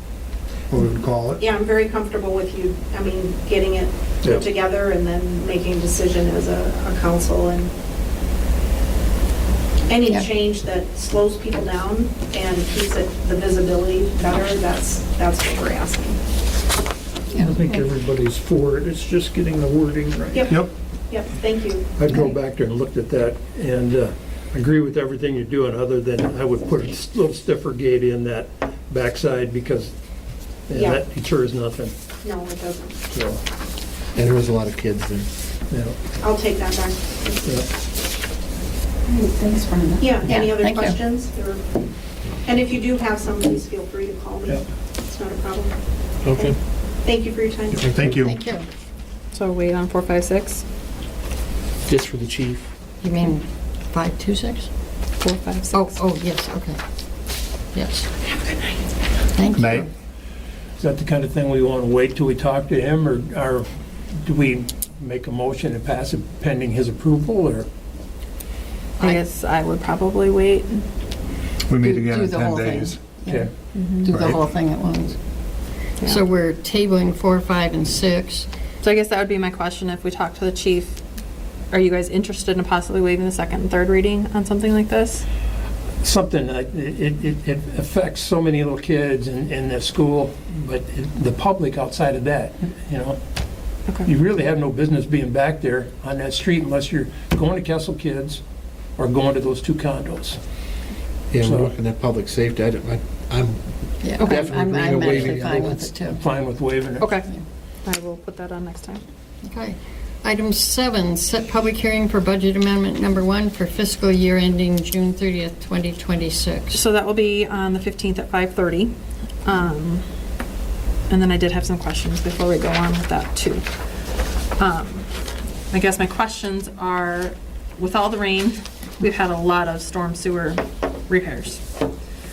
what we would call it. Yeah, I'm very comfortable with you, I mean, getting it Yeah. put together and then making a decision as a, a council and any Yeah. change that slows people down and keeps it, the visibility better, that's, that's what we're asking. I think everybody's for it, it's just getting the wording right. Yep, Yep, yep, thank you. I drove back there and looked at that and uh, agree with everything you're doing, other than I would put a little stiffer gate in that backside because man, Yeah. that deters nothing, No, it doesn't. so, And there was a lot of kids there. yeah. I'll take that back. Thanks, Brenda. Yeah, any Yeah, other thank you. questions? Or- And if you do have some, please feel free to call me. Yeah. It's not a problem. Okay. Thank you for your time. thank you. Thank you. So wait on four, five, six, Just for the chief. You mean 526? four, five, six. Oh, oh, yes, okay. Yes. Have a good night. Thank Night. you. Is that the kind of thing we want to wait till we talk to him, or or do we make a motion and pass it pending his approval, or? I guess I would probably wait. We meet Do- again do in the 10 whole thing. days. Okay. Do the Right. whole thing at once. So we're tabling four, five, and six. So I guess that would be my question, if we talk to the chief, are you guys interested in possibly waiving the second and third reading on something like this? Something, that- it it it affects so many little kids in in the school, but it- the public outside of that, you know? Okay. You really have no business being back there on that street unless you're going to Kessel Kids or going to those two condos. Yeah, So- we're looking at public safety. I don't, I- I'm, Yeah, I'm- Okay. I'm, Definitely I'm bring a actually waving fine with ordinance. it too. Fine with waiving it. Okay. I will put that on next time. Okay. Item seven, set public hearing for budget amendment number one for fiscal year ending June 30th, 2026. So that will be on the 15th at 5:30. Um, And then I did have some questions before we go on with that, too. Um, I guess my questions are, with all the rain, we've had a lot of storm sewer repairs.